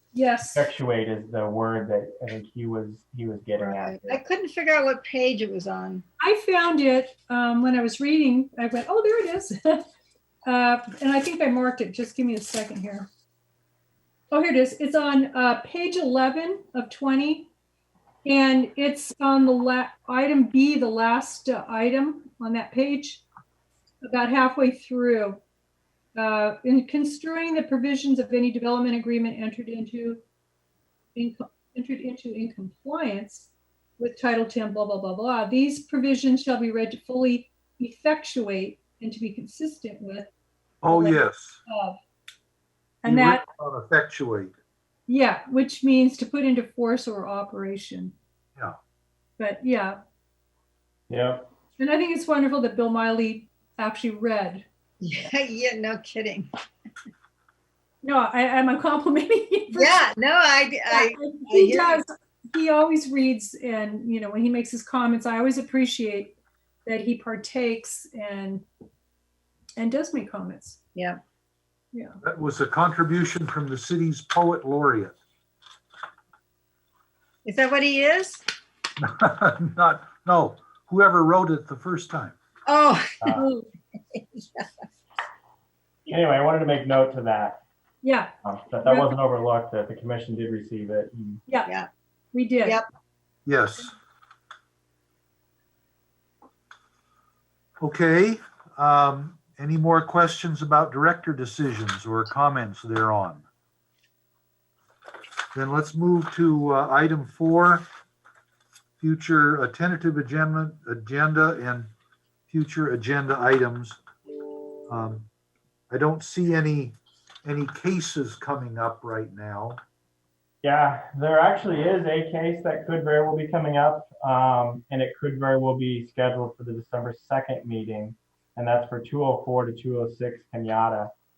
Yes. effectuate is the word that I think he was he was getting Right. at. I there. couldn't figure out what page it was on. I found it um, when I was reading. I went, oh, there it is. uh, and I think I marked it. Just give me a second here. Oh, here it is. It's on uh, page 11 of 20. And it's on the la- item B, the last uh, item on that page, about halfway through. Uh, in construing the provisions of any development agreement entered into, in, entered into in compliance, with Title 10, blah, blah, blah, blah. These provisions shall be read to fully effectuate and to be consistent with Oh, yes. of. And You that, wrote about Effectuate. yeah, which means to put into force or operation. Yeah. But yeah, Yep. and I think it's wonderful that Bill Miley actually read. Yeah, yeah, no kidding. No, I, am a complimenting him. for- Yeah, no, I, I, he hear does. He always reads, and you know, when he makes his comments, I always appreciate that he partakes and and does make comments. yeah. That was a contribution from the city's poet laureate. Is that what he is? Not, no, whoever wrote it the first time. Oh, Uh, Oh, anyway, I wanted to make note to that. yeah, uh, that that wasn't overlooked. That the commission did receive it. and- we did. Yep. Yes. Okay, um, any more questions about director decisions or comments thereon? Then let's move to, uh, item four, future uh, tentative agenda, agenda and future agenda items. Um, I don't see any, any cases coming up right now. Yeah, there actually is a case that could very well be coming up, um, and it could very well be scheduled for the December second meeting, and that's for two oh four to two oh six Kenyatta.